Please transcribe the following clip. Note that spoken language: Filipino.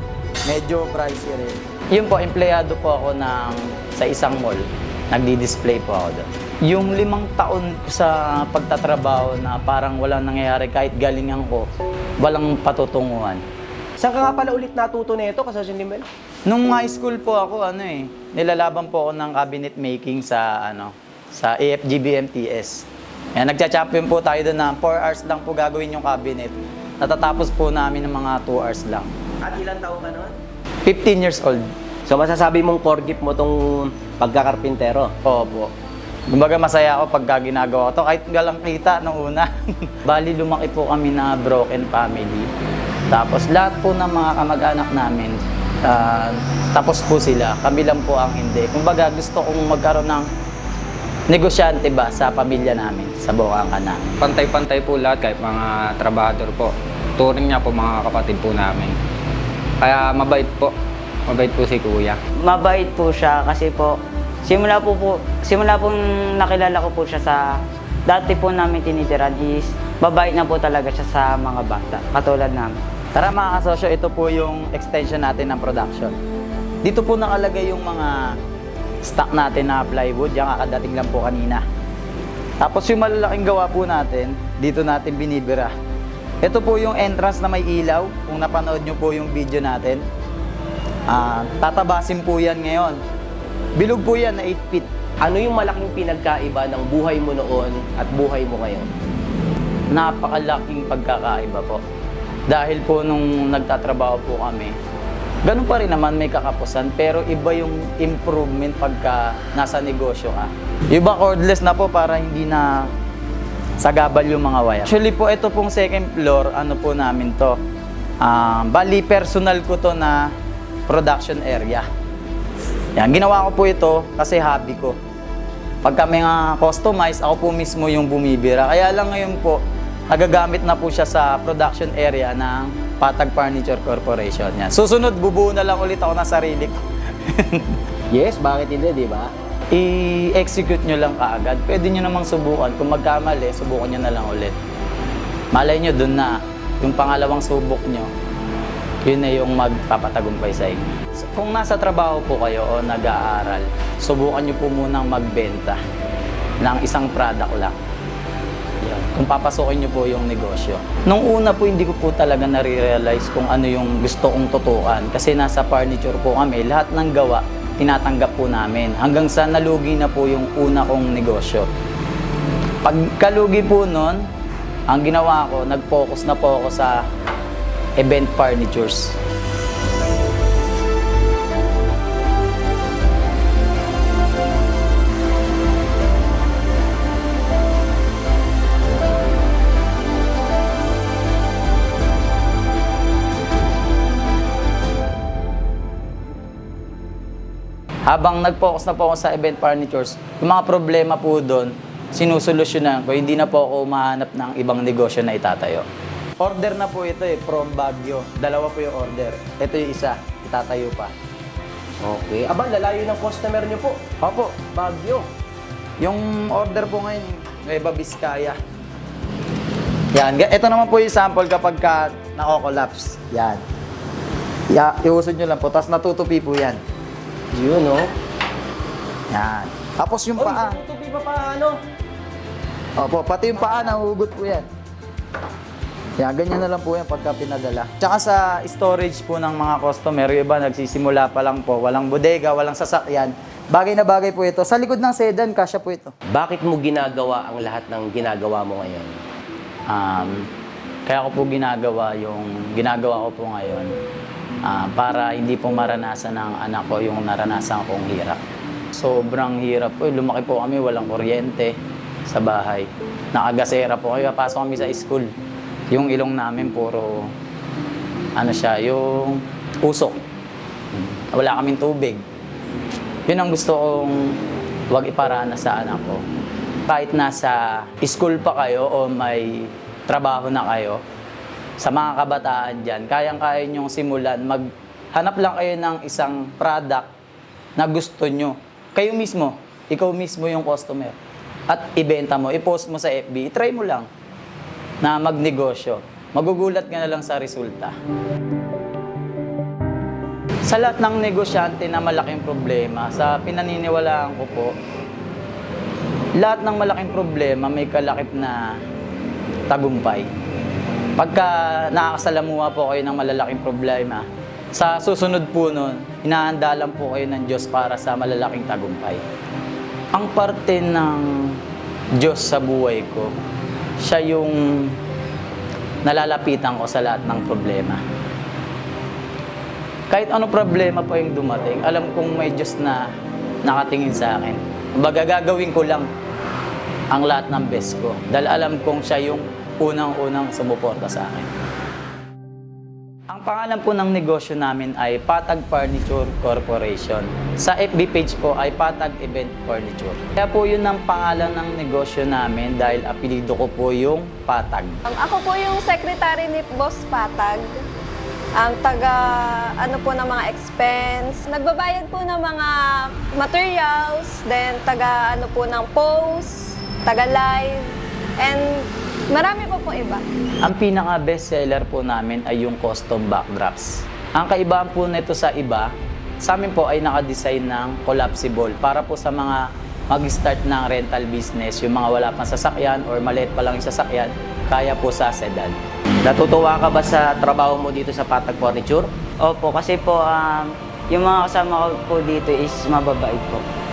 medyo pricey rin. Yun po, empleyado po ako ng, sa isang mall. Nagdi-display po ako doon. Yung limang taon sa pagtatrabaho na parang walang nangyayari kahit galingan ko, walang patutunguhan. Saan ka nga pala ulit natuto nito, kasosyo ni Mel? Nung high school po ako, ano eh, nilalaban po ako ng cabinet making sa, ano, sa AFGBMTS. Yan, nagcha-champion po tayo doon na 4 hours lang po gagawin yung cabinet. Natatapos po namin ng mga 2 hours lang. At ilang taon ka noon? 15 years old. So masasabi mong core gift mo tong pagkakarpintero. Opo. Kumbaga masaya ako pagka ginagawa ko to kahit galang kita nung una. Bali lumaki po kami na broken family. Tapos lahat po ng mga kamag-anak namin, ah, tapos po sila. Kami lang po ang hindi. Kumbaga gusto kong magkaroon ng negosyante ba sa pamilya namin, sa buwangan namin. Pantay-pantay po lahat kahit mga trabahador po. Turing niya po mga kapatid po namin. Kaya mabait po. Mabait po si kuya. mabait po siya kasi po simula po po simula po nakilala ko po siya sa dati po namin tinitiran is mabait na po talaga siya sa mga bata katulad namin. Tara mga kasosyo, ito po yung extension natin ng production. Dito po nakalagay yung mga stock natin na plywood, yung kakadating lang po kanina. Tapos yung malalaking gawa po natin, dito natin binibira. Ito po yung entrance na may ilaw, kung napanood nyo po yung video natin. Ah, tatabasin po yan ngayon. Bilog po yan na 8 feet. Ano yung malaking pinagkaiba ng buhay mo noon at buhay mo ngayon? napakalaking pagkakaiba po. Dahil po nung nagtatrabaho po kami, ganun pa rin naman may kakapusan, pero iba yung improvement pagka nasa negosyo ka. Iba cordless na po para hindi na sagabal yung mga wire. Actually po, ito pong second floor, ano po namin to. Ah, bali, personal ko to na production area. Yan, ginawa ko po ito kasi hobby ko. Pagka may mga customize, ako po mismo yung bumibira. Kaya lang ngayon po, nagagamit na po siya sa production area ng Patag Furniture Corporation. Yan. Susunod, bubuo na lang ulit ako ng sarili ko. Yes, bakit hindi, di ba? I-execute nyo lang kaagad. Pwede nyo namang subukan. Kung magkamali, subukan nyo na lang ulit. Malay nyo dun na, yung pangalawang subok nyo, yun na yung magpapatagumpay sa inyo. So, kung nasa trabaho po kayo o nag-aaral, subukan nyo po munang magbenta ng isang product lang. Yan. Kung papasukin nyo po yung negosyo. Nung una po, hindi ko po talaga nare-realize kung ano yung gusto kong tutukan. Kasi nasa furniture po kami, lahat ng gawa, tinatanggap po namin. Hanggang sa nalugi na po yung una kong negosyo. Pagkalugi po nun, ang ginawa ko, nag-focus na po ako sa event furnitures. Habang nag-focus na po ako sa event furnitures, yung mga problema po doon, sinusolusyonan ko, hindi na po ako mahanap ng ibang negosyo na itatayo. Order na po ito eh, from Baguio. Dalawa po yung order. Ito yung isa, itatayo pa. Okay. Aba, lalayo ng customer nyo po. Opo, Baguio. yung order po ngayon, Nueva Vizcaya. Yan, ito naman po yung sample kapag ka nako-collapse. Yan. Ya, iusod nyo lang po, tapos natutupi po yan. Yun, no? Yan. Tapos yung paa. tutubi pa paano? Opo, pati yung paa, nahuhugot po yan. Yan, ganyan na lang po yan pagka pinadala. Tsaka sa storage po ng mga customer, yung iba nagsisimula pa lang po, walang bodega, walang sasakyan. Bagay na bagay po ito. Sa likod ng sedan, kasya po ito. Bakit mo ginagawa ang lahat ng ginagawa mo ngayon? Um, kaya ko po ginagawa yung ginagawa ko po ngayon ah, para hindi po maranasan ng anak ko yung naranasan kong hirap. Sobrang hirap po. Lumaki po kami, walang kuryente sa bahay. Nakagasera po kami, pasok kami sa school. Yung ilong namin puro, ano siya, yung usok. Wala kaming tubig. Yun ang gusto kong wag iparanas sa anak ko. Kahit nasa school pa kayo o may trabaho na kayo, sa mga kabataan dyan, kayang-kaya nyong simulan, maghanap lang kayo ng isang product na gusto nyo. Kayo mismo, ikaw mismo yung customer. At ibenta mo, i-post mo sa FB, try mo lang na magnegosyo. Magugulat ka na lang sa resulta. Sa lahat ng negosyante na malaking problema, sa pinaniniwalaan ko po, lahat ng malaking problema may kalakip na tagumpay. Pagka nakakasalamuha po kayo ng malalaking problema, sa susunod po nun, hinahanda lang po kayo ng Diyos para sa malalaking tagumpay. Ang parte ng Diyos sa buhay ko, siya yung nalalapitan ko sa lahat ng problema. Kahit ano problema pa yung dumating, alam kong may Diyos na nakatingin sa akin. Kumbaga gagawin ko lang ang lahat ng best ko. Dahil alam kong siya yung unang-unang sumuporta sa akin. Ang pangalan po ng negosyo namin ay Patag Furniture Corporation. Sa FB page po ay Patag Event Furniture. Kaya po yun ang pangalan ng negosyo namin dahil apelido ko po yung Patag. Um, ako po yung secretary ni Boss Patag. Ang taga ano po ng mga expense. Nagbabayad po ng mga materials, then taga ano po ng post, taga live, and marami po po iba. Ang pinaka best seller po namin ay yung custom backdrops. Ang kaibahan po nito sa iba, sa amin po ay naka-design ng collapsible para po sa mga mag-start ng rental business, yung mga wala pang sasakyan or maliit pa lang yung sasakyan, kaya po sa sedan. Natutuwa ka ba sa trabaho mo dito sa Patag Furniture? Opo, kasi po um, yung mga kasama ko po dito is mababait po.